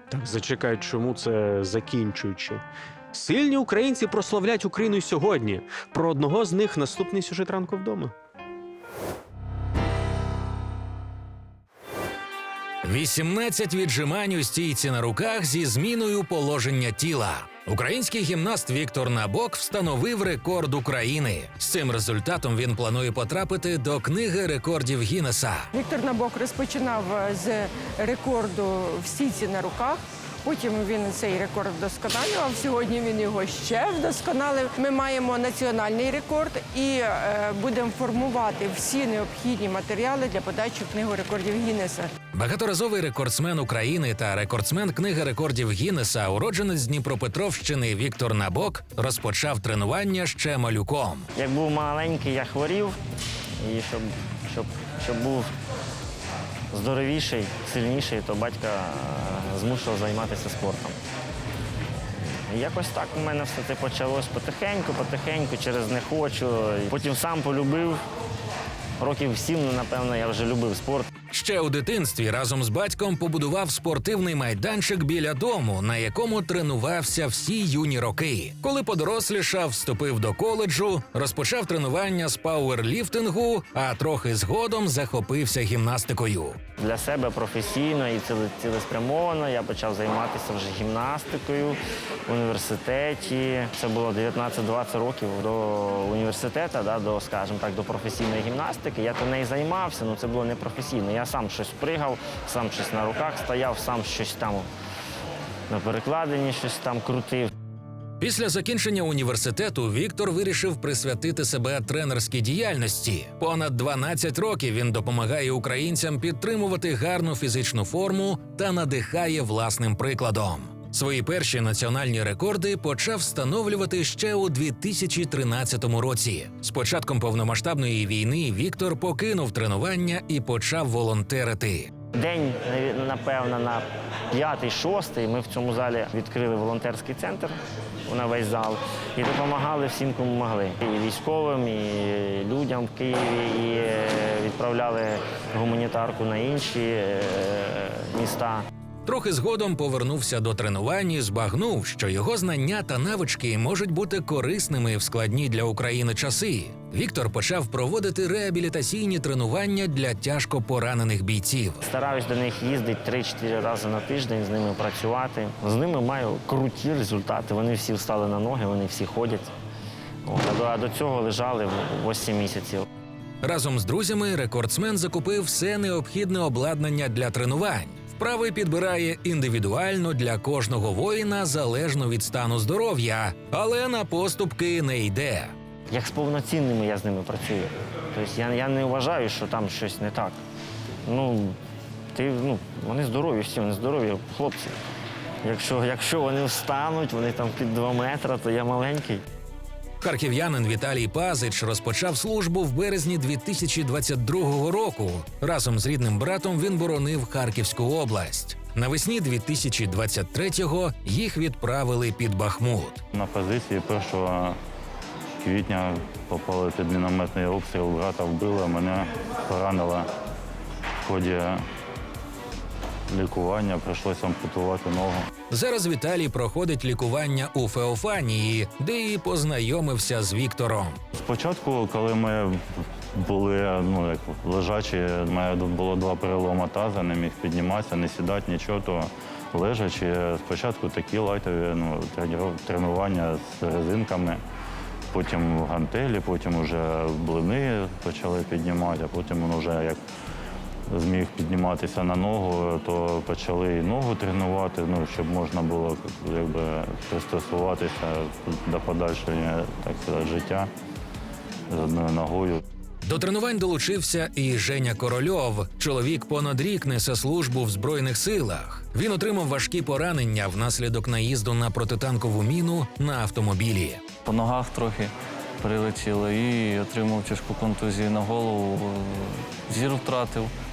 Так, зачекай, чому це закінчуючи? Сильні українці прославлять Україну й сьогодні. Про одного з них наступний сюжет ранку вдома. 18 віджимань у стійці на руках зі зміною положення тіла. Український гімнаст Віктор Набок встановив рекорд України. З цим результатом він планує потрапити до книги рекордів Гіннеса. Віктор Набок розпочинав е, з рекорду в стійці на руках. Потім він цей рекорд вдосконалював. Сьогодні він його ще вдосконалив. Ми маємо національний рекорд і е, будемо формувати всі необхідні матеріали для подачі в книгу рекордів Гіннеса. Багаторазовий рекордсмен України та рекордсмен книги рекордів Гіннеса, уродженець Дніпропетровщини Віктор Набок, розпочав тренування ще малюком. Як був маленький, я хворів, і щоб, щоб, щоб був здоровіший, сильніший, то батька е, змушував займатися спортом. Якось так у мене все це почалось потихеньку, потихеньку, через не хочу. Потім сам полюбив. Років сім, ну, напевно, я вже любив спорт. Ще у дитинстві разом з батьком побудував спортивний майданчик біля дому, на якому тренувався всі юні роки. Коли подорослішав, вступив до коледжу, розпочав тренування з пауерліфтингу, а трохи згодом захопився гімнастикою. Для себе професійно і цілеспрямовано я почав займатися вже гімнастикою в університеті. Це було 19-20 років до університету, да, до, скажімо так, до професійної гімнастики. Я то нею займався, але це було не професійно. Я сам щось пригав, сам щось на руках стояв, сам щось там на перекладині щось там крутив. Після закінчення університету Віктор вирішив присвятити себе тренерській діяльності. Понад 12 років він допомагає українцям підтримувати гарну фізичну форму та надихає власним прикладом. Свої перші національні рекорди почав встановлювати ще у 2013 році. З початком повномасштабної війни Віктор покинув тренування і почав волонтерити. День, напевно, на п'ятий, шостий ми в цьому залі відкрили волонтерський центр на весь зал і допомагали всім, кому могли. І військовим, і людям в Києві, і е, відправляли гуманітарку на інші е, міста. Трохи згодом повернувся до тренувань і збагнув, що його знання та навички можуть бути корисними в складні для України часи. Віктор почав проводити реабілітаційні тренування для тяжко поранених бійців. Стараюсь до них їздити 3-4 рази на тиждень, з ними працювати. З ними маю круті результати. Вони всі встали на ноги, вони всі ходять. А до- цього лежали 8 місяців. Разом з друзями рекордсмен закупив все необхідне обладнання для тренувань. Вправи підбирає індивідуально для кожного воїна залежно від стану здоров'я, але на поступки не йде. Як з повноцінними я з ними працюю. Тобто я, я не вважаю, що там щось не так. Ну, ти, ну, вони здорові, всі вони здорові, хлопці. Якщо, якщо вони встануть, вони там під 2 метри, то я маленький. Харків'янин Віталій Пазич розпочав службу в березні 2022 року. Разом з рідним братом він боронив Харківську область. Навесні 2023-го їх відправили під Бахмут. На позиції 1 квітня попали під мінометний обстріл, брата вбили, мене поранило в ході лікування, прийшлося ампутувати ногу. Зараз Віталій проходить лікування у Феофанії, де і познайомився з Віктором. Спочатку, коли ми були ну, як лежачі, у мене було два переломи таза, не міг підніматися, не сідати, нічого, то лежачі. Спочатку такі лайтові ну, тренування з резинками, потім гантелі, потім вже блини почали піднімати, а потім воно вже як зміг підніматися на ногу, то почали і ногу тренувати, ну, щоб можна було якби, пристосуватися до подальшого так сказати, життя з одною ногою. До тренувань долучився і Женя Корольов. Чоловік понад рік несе службу в збройних силах. Він отримав важкі поранення внаслідок наїзду на протитанкову міну на автомобілі. По ногах трохи прилетіло і отримав тяжку контузію на голову, зір втратив.